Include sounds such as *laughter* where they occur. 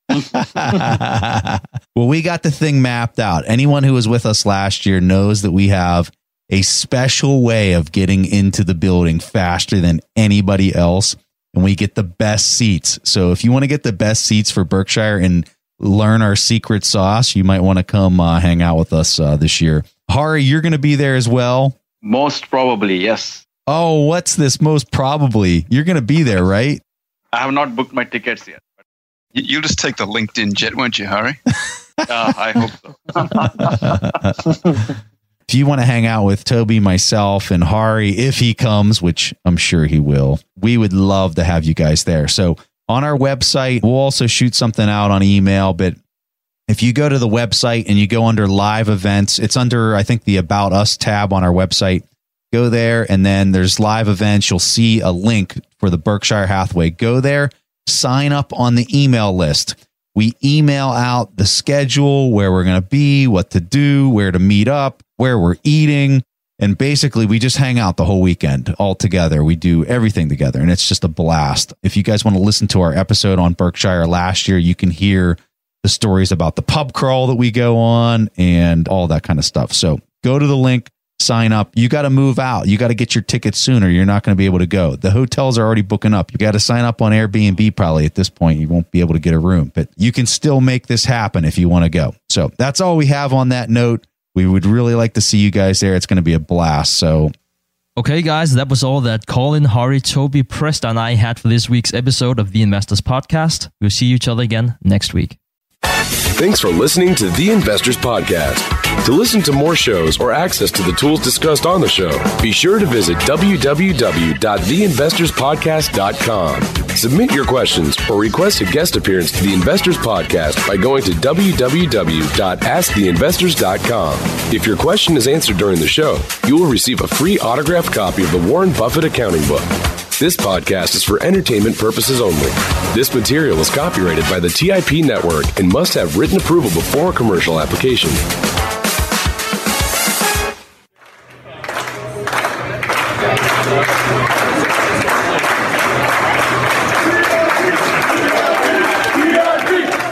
*laughs* well, we got the thing mapped out. Anyone who was with us last year knows that we have a special way of getting into the building faster than anybody else. And we get the best seats. So if you want to get the best seats for Berkshire and learn our secret sauce, you might want to come uh, hang out with us uh, this year. Hari, you're going to be there as well. Most probably, yes. Oh, what's this? Most probably. You're going to be there, right? I have not booked my tickets yet. You'll just take the LinkedIn jet, won't you, Hari? uh, *laughs* I hope so. *laughs* if you want to hang out with Toby, myself, and Hari, if he comes, which I'm sure he will, we would love to have you guys there. So on our website, we'll also shoot something out on email, but if you go to the website and you go under live events, it's under, I think, the About Us tab on our website. Go there, and then there's live events. You'll see a link for the Berkshire Hathaway. Go there sign up on the email list. We email out the schedule, where we're going to be, what to do, where to meet up, where we're eating. And basically, we just hang out the whole weekend all together. We do everything together, and it's just a blast. If you guys want to listen to our episode on Berkshire last year, you can hear the stories about the pub crawl that we go on and all that kind of stuff. So go to the link, sign up. You got to move out. You got to get your tickets sooner. You're not going to be able to go. The hotels are already booking up. You got to sign up on Airbnb probably at this point. You won't be able to get a room, but you can still make this happen if you want to go. So that's all we have on that note. We would really like to see you guys there. It's going to be a blast. So Okay, guys, that was all that Calin, Hari, Toby, Preston, and I had for this week's episode of the Investors Podcast. We'll see each other again next week. Thanks for listening to the Investors Podcast. To listen to more shows or access to the tools discussed on the show, be sure to visit www.theinvestorspodcast.com. Submit your questions or request a guest appearance to the Investors Podcast by going to www.asktheinvestors.com. If your question is answered during the show, you will receive a free autographed copy of the Warren Buffett Accounting Book. This podcast is for entertainment purposes only. This material is copyrighted by the TIP Network and must have written approval before commercial application.